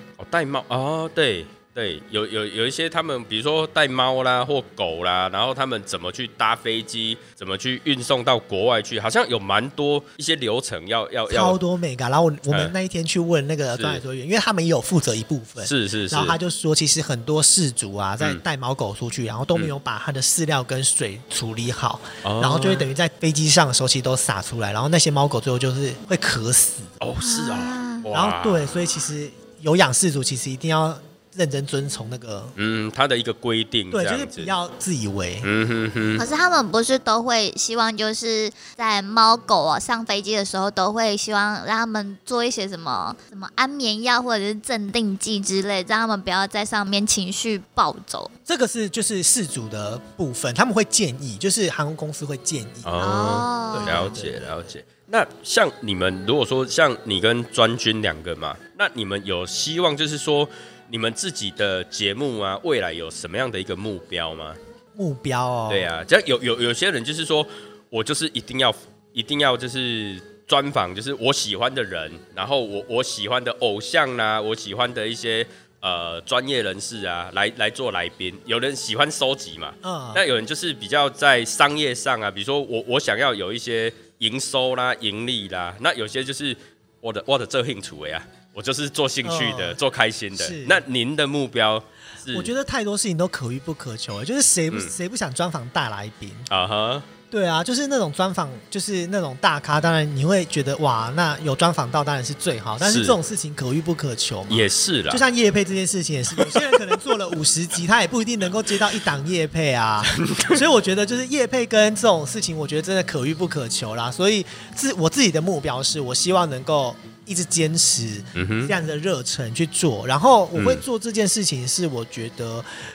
哦，带猫哦，对对，有有有一些他们，比如说带猫啦或狗啦，然后他们怎么去搭飞机，怎么去运送到国外去，好像有蛮多一些流程要要超要，多美感。然后我我们嗯那一天去问那个是专业作业员，因为他们也有负责一部分。是是是然，后他就说，其实很多事主啊，在嗯带猫狗出去，然后都没有把它的饲料跟水处理好，哦然后就会等于在飞机上的时候，其实都洒出来，然后那些猫狗最后就是会渴死。哦是啊，哇然后对，所以其实有养饲主其实一定要认真遵从那个，嗯，它的一个规定这对，就是样不子。要自以为。嗯哼哼，可是他们不是都会希望，就是在猫狗啊上飞机的时候，都会希望让他们做一些什么什么安眠药或者是镇定剂之类，让他们不要在上面情绪暴走。这个是就是事主的部分，他们会建议，就是航空公司会建议。哦，对了解了解。那像你们如果说像你跟专军两个嘛，那你们有希望就是说你们自己的节目啊，未来有什么样的一个目标吗？目标哦，对啊，只要有有有些人就是说我就是一定要一定要就是专访，就是我喜欢的人，然后我我喜欢的偶像啦、我喜欢的一些呃专业人士啊，来来做来宾。有人喜欢收集嘛，嗯，那有人就是比较在商业上啊，比如说我我想要有一些营收啦、盈利啦，那有些就是我的我的这兴趣呀、啊，我就是做兴趣的，哦做开心的是。那您的目标是？我觉得太多事情都可遇不可求，就是谁不、嗯谁不想专访大来宾？啊哈，对啊，就是那种专访，就是那种大咖，当然你会觉得哇，那有专访到当然是最好，但是是这种事情可遇不可求嘛。也是啦就，像叶配这件事情也是，有些人可能做了五十集，他也不一定能够接到一档叶配啊。所以我觉得就是叶配跟这种事情，我觉得真的可遇不可求啦。所以自我自己的目标是我希望能够一直坚持嗯哼这样的热忱去做，然后我会嗯做这件事情是我觉得